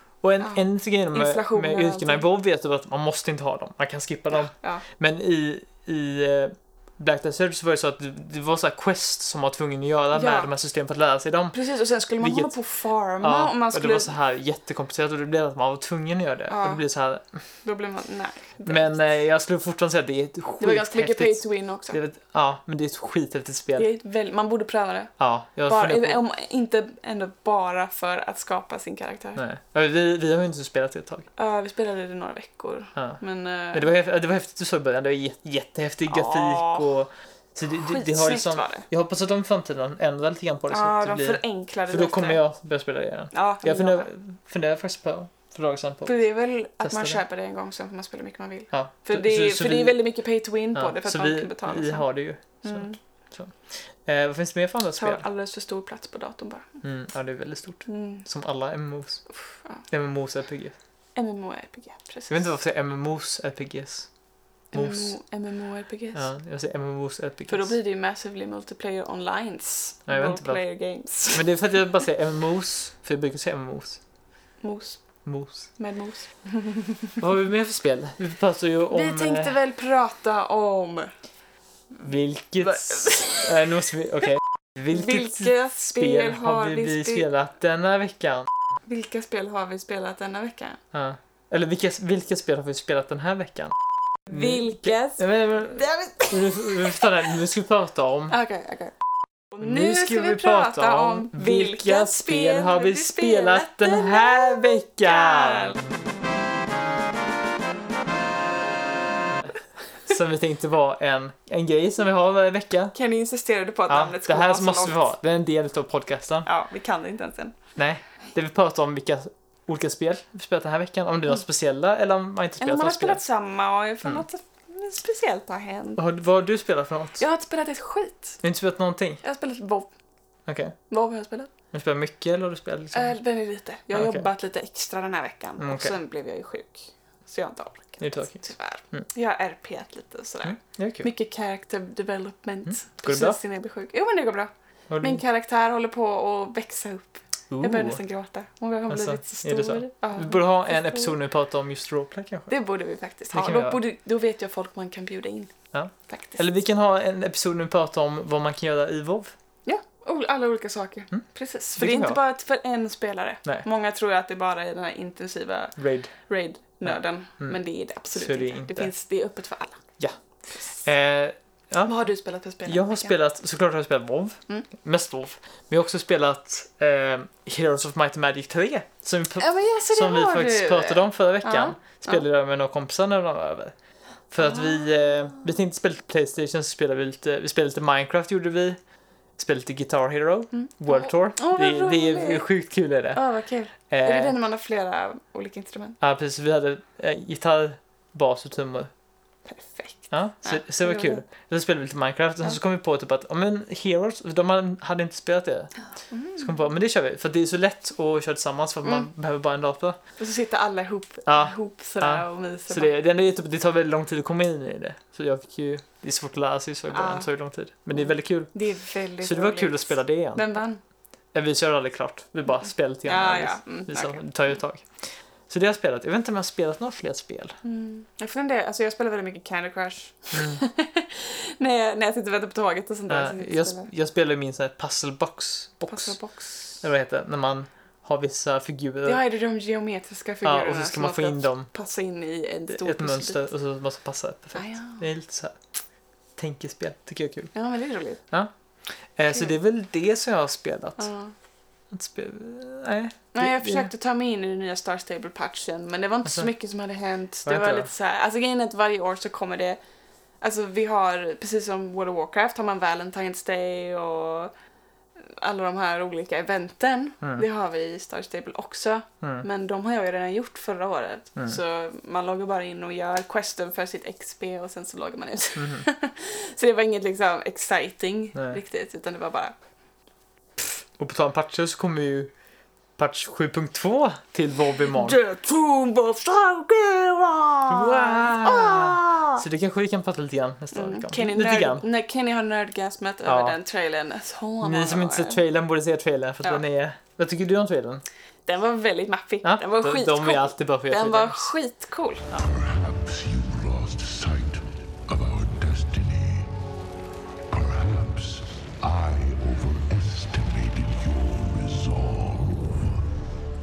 Och en, Ja. en grej med, Inflation med och yrkena i allting. WoW vet du att man måste inte ha dem, man kan skippa dem. Ja, Men i, i eh, Black Desert så var det så att det- det var så här quest som man var tvungen att göra Ja. med de här systemen för att lära sig dem. precis, och sen skulle man Vilket- hålla på och farma Ja, och man och det skulle... var så här jättekomplicerat och det blev att man var tvungen att göra det. Ja. Och det blev så här, Då blev man... Nej. Det, men eh, jag skulle fortfarande säga att det är ett det var ganska mycket pay skithäftigt to win också. det är ett- Ja, men det är ett skithäftigt Det spel. är ett väl, man borde pröva det. Ja, jag funderar Bara, på, om, inte ändå bara för att skapa sin karaktär. nej. Ja, Vi, vi har ju inte spelat det ett tag. Ja, vi spelade det några veckor. Ja. Men, eh, Men det var, häf- det var häftigt du sa i början, det var jä- jättehäftig Ja. grafik och... Så det, det, det har skitsnyggt liksom, var det. jag hoppas att de i framtiden ändrar lite grann på det så Ja, att det de blir... förenklade För då lite. kommer jag börja spela det igen. Ja, men Jag funderar, funderar faktiskt på för dagar sedan på... För det är väl att Testa man det. köper det en gång sen får man spela hur mycket man vill. Ja. För, så- det, är, så- så för det vi- är väldigt mycket pay to win ja, på det för att så man vi, kan betala Vi sen. har det ju. Så. Mm. Eh, vad finns det mer för andra Tar spel? alldeles för stor plats på datorn bara. Mm, ja, det är väldigt stort. Mm. Som alla MMOs. Uff, MMOs RPG. ja. MMORPG, precis. Jag vet inte varför jag säger MMOs RPGs. Mos. MMO, MMORPGs. Ja, jag säger MMOs RPGs. För då blir det ju massively multiplayer onlines. Ja, jag vet Role inte vad- player games. Men det är för att jag bara säger MMOs. För jag brukar säga MMOs. Mos. Mos. Med mos. Vad har vi mer för spel? Vi pratar ju om... Vi tänkte eh, väl prata om Vilket... Va- eh, nu måste vi... Okej. Vilket, vilka spel har vi, spe- spelat denna veckan? Vilka spel har vi spelat denna veckan? Ja. Eller vilka, vilka spel har vi spelat den här veckan? Mm. Vilka Nej, men, men, vi, vi får ta det här. Nu ska vi prata om... Okej, okej. Och Nu ska vi prata om vilka spel har vi spelat den här här veckan? Som vi tänkte var en, en grej som vi har varje vecka. Kan ni insistera på att Ja, namnet det ska vara här så måste vi långt? ha. Det är en del av podcasten. Ja, vi kan det inte ens än. Nej, det vi pratar om vilka olika spel vi spelat den här veckan. Om det är något speciella eller om man inte Mm. Eller om spelat man har något spel. spelat Mm. samma och för något speciellt har hänt. Har- Vad har du spelat för något? Jag har inte spelat ett skit. Du har inte spelat någonting? Jag har spelat WoW. Okej. WoW har jag spelat. Har du spelat mycket eller har du spelat liksom? Äh, väldigt lite. Jag har Ja, okej. jobbat lite extra den här veckan Mm, och okej. sen blev jag ju sjuk. Så jag har inte orkat. Det är tråkigt. Tyvärr. Mm. Jag har RP't lite och sådär. Mm, det är kul. Mycket character development. Mm. Går det bra? Precis innan jag blir sjuk. Jo men det går bra. Har du- Min karaktär håller på att växa upp. Jag börjar nästan gråta. Hon kommer Alltså, bli lite så är det stor. så? Ja. Vi borde ha en Förstår. episod när vi pratar om just roleplay kanske. Det borde vi faktiskt Det ha. kan vi Då, göra. borde, då vet jag folk man kan bjuda in. Ja. Faktiskt. Eller vi kan ha en episod när vi pratar om vad man kan göra i WoW. O- Oh, Alla olika saker. Mm. Precis. Det För det är kan vi inte bara för en spelare. Nej. Många tror att det bara är den här intensiva Raid. raid-nörden. Mm. Men det är det absolut Så är det inte. inte. Det, finns, det är öppet för alla. Eh, Ja. Vad har du spelat för spel? jag har spelat, såklart har jag spelat WoW. Mm. Mest WoW. Men jag har också spelat eh, Heroes of Might and Magic 3. Som vi, pr- Ja, men ja, så det som vi har faktiskt du. pratade om förra veckan. Ja, Ah. Spelade jag med några kompisar när de var över. För att vi, eh, vi tänkte spela lite Playstation, så spelade vi lite, vi spelade lite Minecraft gjorde vi. Spelade lite Guitar Hero, Mm. World Tour. Åh, vad det, det är roligt. sjukt kul är det. Ja, vad kul. Är det Eh, den när man har flera olika instrument? Ja, precis. Vi hade eh, gitarr, bas och trummor. Perfekt. Ja, så, Ja, så det var det kul. gjorde Sen spelade vi lite Minecraft och sen Ja. så kom vi på typ att, ja men Heroes, de hade- hade inte spelat det. Så kom vi på, men det kör vi. För det är så lätt att köra tillsammans för att man Mm. behöver bara en dator. Och så sitter alla ihop, Ja. ihop sådär Ja. och myser. Så det, det, enda är typ, det tar väldigt lång tid att komma in i det. Så jag fick ju, det är svårt att lära sig så i början, Ja. Mm. så det tar lång tid. Men det är väldigt kul. Det är väldigt Så det var roligt. kul att spela det igen. Vem vann? Ja, Vi körde aldrig klart, vi bara spelade lite Mm. Ja, grann. ja. Mm, Vi sa, okej. Det tar ju ett tag. Så det har jag spelat. Jag vet inte om jag har spelat några fler spel. Mm. Jag funderar, alltså jag spelar väldigt mycket Candy Crush. Mm. när, jag, när jag sitter och väntar på tåget och sånt där. Nej, så sitter Eh, jag, och spelar jag spelade min sån här puzzle box. box. Puzzle box. Eller vad det heter När man har vissa figurer. Ja, är det de geometriska figurerna ja, och så ska som man få in dem passa in i en i stor ett mönster och så måste det passa perfekt. Ah, ja. Det är lite så här tänkespel, tycker jag är kul. ja, men det är roligt. Eh, så Kul. det är väl det som jag har spelat. Ja. Att spe... Nej. Nej, jag Det- försökte ta mig in i den nya Star Stable-patchen men det var inte så Alltså. mycket som hade hänt. Var Det det var inte lite så här, alltså grejen är att varje år så kommer det, alltså vi har, precis som World of Warcraft har man Valentine's Day och alla de här olika eventen. Mm. Det har vi i Star Stable också. Mm. Men de har jag ju redan gjort förra året. Mm. Så man loggar bara in och gör questen för sitt XP och sen så loggar man ut. Mhm. Så det var inget liksom exciting Nej. riktigt utan det var bara Och på tal om patcher så kommer ju patch 7.2 till WoW imorgon. The Tomb of Sargeras! Wow! Ah! Så det kanske vi kan prata lite grann nästa Mm. vecka. Kenny, Lite nörd- grann. Nej, Kenny har nördgasmat Ja. över den trailern så många Ni som inte år. sett trailern borde se trailern för att Ja. den är... Vad tycker du om trailern? Den var väldigt maffig. Ja, den var de- skitcool. De är alltid bra på att göra den var trailern. skitcool. Perhaps you lost sight of our destiny. Perhaps I overestimated your resolve.